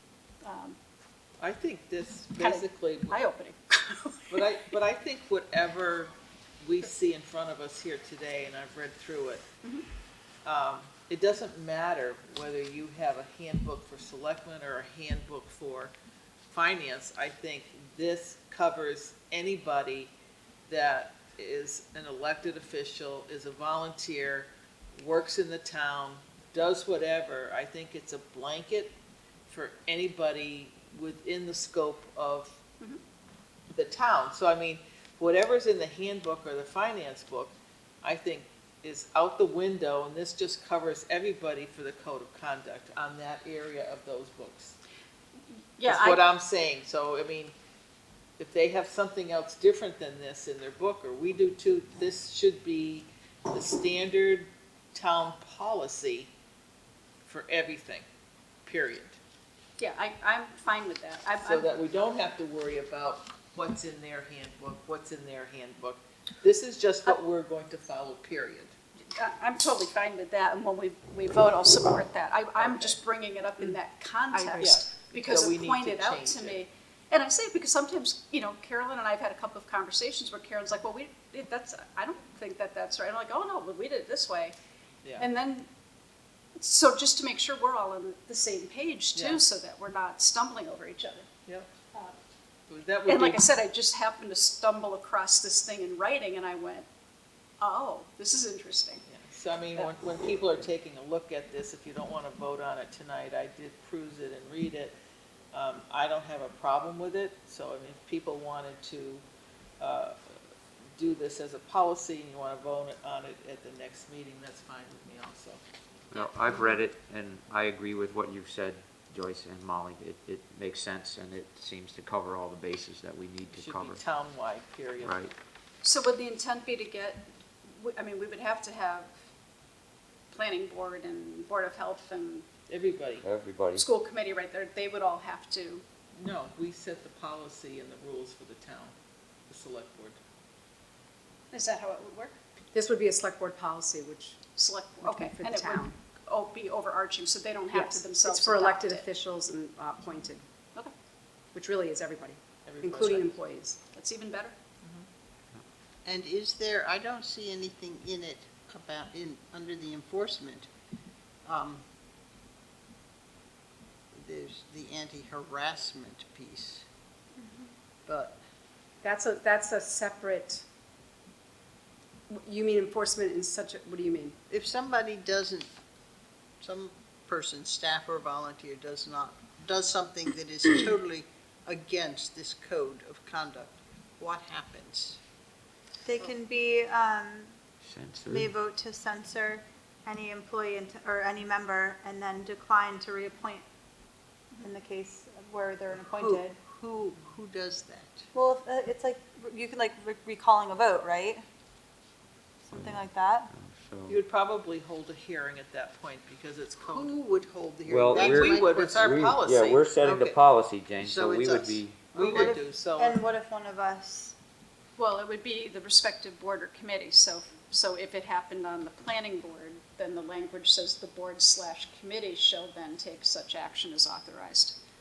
I think this Kinda basically, eye-opening. but I, but I think whatever we see in front of us here today, and I've read through it, um, it doesn't matter whether you have a handbook for selectmen or a handbook for finance. I think this covers anybody that is an elected official, is a volunteer, works in the town, does whatever. I think it's a blanket for anybody within the scope of the town. So I mean, whatever's in the handbook or the finance book, I think is out the window, and this just covers everybody for the code of conduct on that area of those books. Yeah, Is what I, I'm saying. So I mean, if they have something else different than this in their book, or we do too, this should be the standard town policy for everything, period. yeah, I, I'm fine with that. I- so I'm- that we don't have to worry about what's in their handbook, what's in their handbook. This is just what we're going to follow, period. I- I'm totally fine with that, and when we, we vote, I'll support that. I, I'm just bringing it up in that context, Yeah. because So we it need to pointed out to change it. me. And I say it because sometimes, you know, Carolyn and I've had a couple of conversations where Karen's like, well, we, it- that's, I don't think that that's right. I'm like, oh, no, but we did it this way. Yeah, And then, so just to make sure we're all on the same page Yeah. too, so that we're not stumbling over each other. yeah. That would And like be, I said, I just happened to stumble across this thing in writing, and I went, oh, this is interesting. yeah. so I mean, when, when people are taking a look at this, if you don't want to vote on it tonight, I did cruise it and read it. Um, I don't have a problem with it, so I mean, if people wanted to, uh, do this as a policy and you want to vote on it at the next meeting, that's fine with me also. No, I've read it, and I agree with what you've said, Joyce and Molly. It, it makes sense, and it seems to cover all the bases that we need It to Should cover. be townwide, period. Right, So would the intent be to get, I mean, we would have to have planning board and board of health and Everybody. everybody. school committee right there, they would all have to, No, we set the policy and the rules for the town, the select board. is that how it would work? This would be a select board policy, which, Select, okay, For the and it would town. oh, be overarching, so they don't have yes, to it's themselves for adopt elected it. officials and uh, appointed, Okay, which really is everybody, Everybody. including employees. that's even better. And is there, I don't see anything in it about, in, under the enforcement. um, There's the anti-harassment piece. But That's a, that's a separate, you mean enforcement in such, a what do you mean? if somebody doesn't, some person, staff or volunteer, does not, does something that is totally against this code of conduct, what happens? They can be, um, Censor. they vote to censor any employee and- or any member and then decline to reappoint in the case of where they're Who, appointed. who, who does that? Well, if, uh, it's like, you could like re- recalling a vote, right? Something like that. You So, would probably hold a hearing at that point because it's code. Who would hold the hearing? Well, That's we're- my We would, it's question. our We- policy. Yeah, we're setting the Okay. policy, Jane, So so we it's would us. be, We What would if- do, so, And what if one of us, Well, it would be the respective board or committee, so, so if it happened on the planning board, then the language says the board slash committee shall then take such action as authorized.